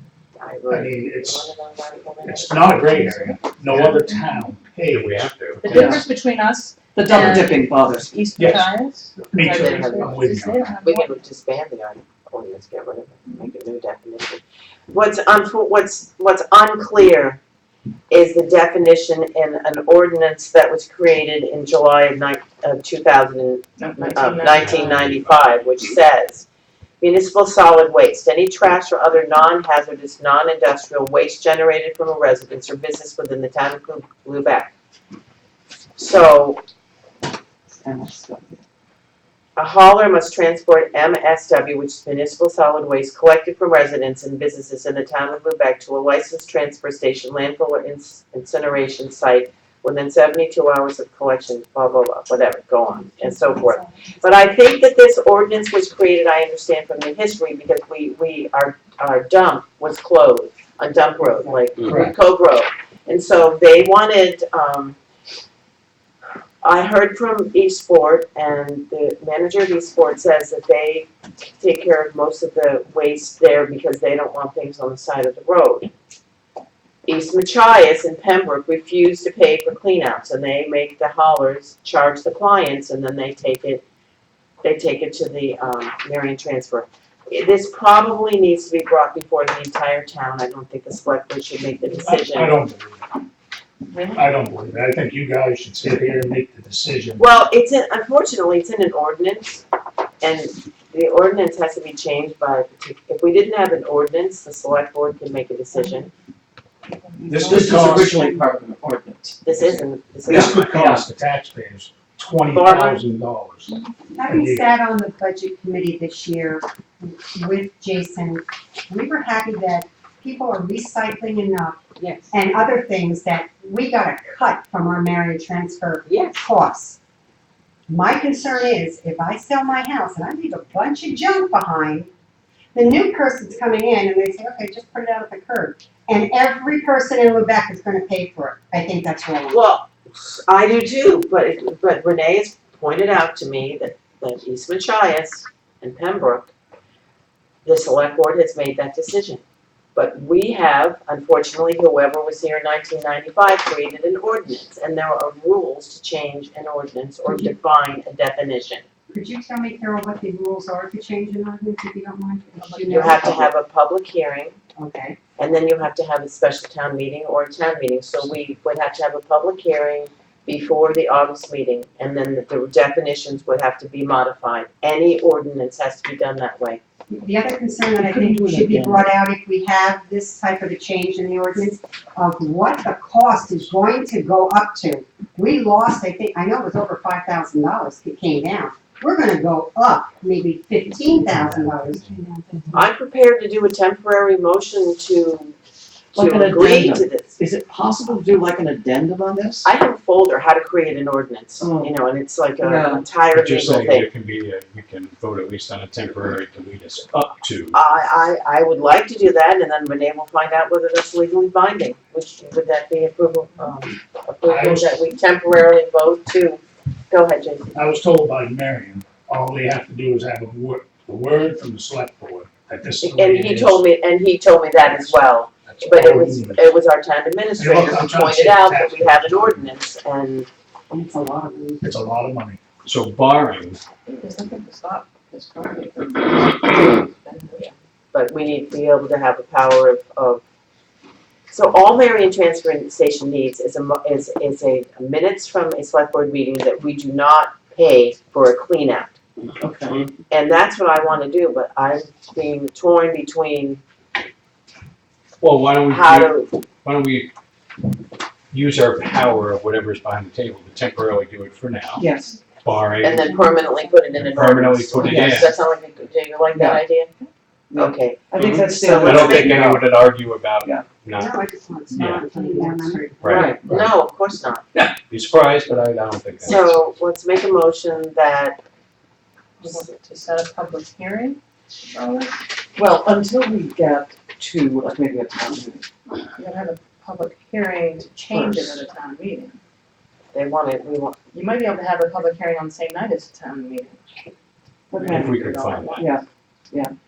I I agree. mean, it's, it's not a gray area, no other town If pays. we have to. The difference between us The double and dipping bothers me. Eastern Yes. Giants. Me I too, didn't I'm with you. We can disband the ord- ordinance, get rid of it, make a new definition. What's unfo- what's, what's unclear is the definition in an ordinance that was created in July of nine, of two thousand and of Um, 1995, which says, "Municipal solid waste, any trash or other non-hazardous, non-industrial waste generated from a residence or business within the town of Lu- Lubec." So a hauler must transport MSW, which is municipal solid waste collected from residents and businesses in the town of Lubec to a licensed transfer station, landfill or ins- incineration site within 72 hours of collection, blah, blah, blah, whatever, go on, and so forth. But I think that this ordinance was created, I understand from the history, because we, we, our, our dump was closed on Dump Road, like Correct. Cove Road. And so they wanted, um, I heard from Eastport and the manager of Eastport says that they take care of most of the waste there because they don't want things on the side of the road. East Machias and Pembroke refuse to pay for cleanouts and they make the haulers charge the clients and then they take it, they take it to the, um, Marion Transfer. This probably needs to be brought before the entire town. I don't think the select board should make the I decision. I don't believe it. I don't believe it. I think you guys should sit here and make the decision. Well, it's in, unfortunately, it's in an ordinance, and the ordinance has to be changed by, a partic- if we didn't have an ordinance, the select board can make a decision. This This could is cost, originally part of an ordinance. This isn't, this this is, could cost the taxpayers twenty thousand dollars. Having sat on the budget committee this year with Jason, we were happy that people are recycling enough yes, and other things that we got a cut from our marriage transfer yes, costs. My concern is if I sell my house and I leave a bunch of junk behind, the new person's coming in and they say, okay, just put it out at the curb. And every person in Lubec is gonna pay for it. I think that's wrong. well, I do too, but, it- but Renee has pointed out to me that, that East Machias and Pembroke, the select board has made that decision. But we have, unfortunately, whoever was here in nineteen ninety-five created an ordinance, and there are rules to change an ordinance or define a definition. Could you tell me, Carol, what the rules are to change an ordinance if you don't mind? If You know. have to have a public hearing, Okay. and then you have to have a special town meeting or a town meeting, so we would have to have a public hearing before the August meeting, and then the definitions would have to be modified. Any ordinance has to be done that way. The other concern that I think should be brought out if we have this type of a change in the ordinance of what the cost is going to go up to. We lost, I think, I know it was over five thousand dollars that came down. We're gonna go up maybe fifteen thousand dollars. Mm-hmm. I'm prepared to do a temporary motion to, Like an to agree to addendum. this. Is it possible to do like an addendum on this? I have a folder, how to create an ordinance, Oh. you know, and it's like a Yeah. entire Just legal saying, thing. it can be, a- we can vote at least on a temporary to lead us up to. I, I, I would like to do that, and then Renee will find out whether that's legally binding, which, would that be approval, um, approval that we temporarily vote to? Go ahead, Jason. I was told by Marion, all they have to do is have a word, a word from the select board that this is the way And it he is. told me, and he told me that as well, That's but all it we was, need. it was our town administrator You're who welcome. I'm trying to pointed save out that we taxes. have an ordinance, and It's a lot of rules. It's a lot of money. So barring, There's nothing to stop this company from. but we need to be able to have the power of, of. So all Marion Transfer Station needs is a, mo- is, is a minutes from a select board meeting that we do not pay for a clean out. Okay. And that's what I wanna do, but I'm being torn between well, why don't we, how do- to, why don't we use our power of whatever's behind the table to temporarily do it for now, Yes, barring, and then permanently put it in an permanently ordinance. put it in. Does that sound like, a good- do you like that Yeah. idea? Yeah. Okay, I think that's the. So other I Mm-hmm. don't let's think anyone would argue about Yeah. not, No, I just want to smile and tell you that I'm right. right? right, no, of course not. Be surprised, but I I don't think that's. So let's make a motion that, To set a public hearing on this, Well, until we get to like maybe a town meeting. you gotta have a public hearing to change it at a town meeting. they want it, we want, You might be able to have a public hearing on the same night as a town meeting. If we could find that Yeah.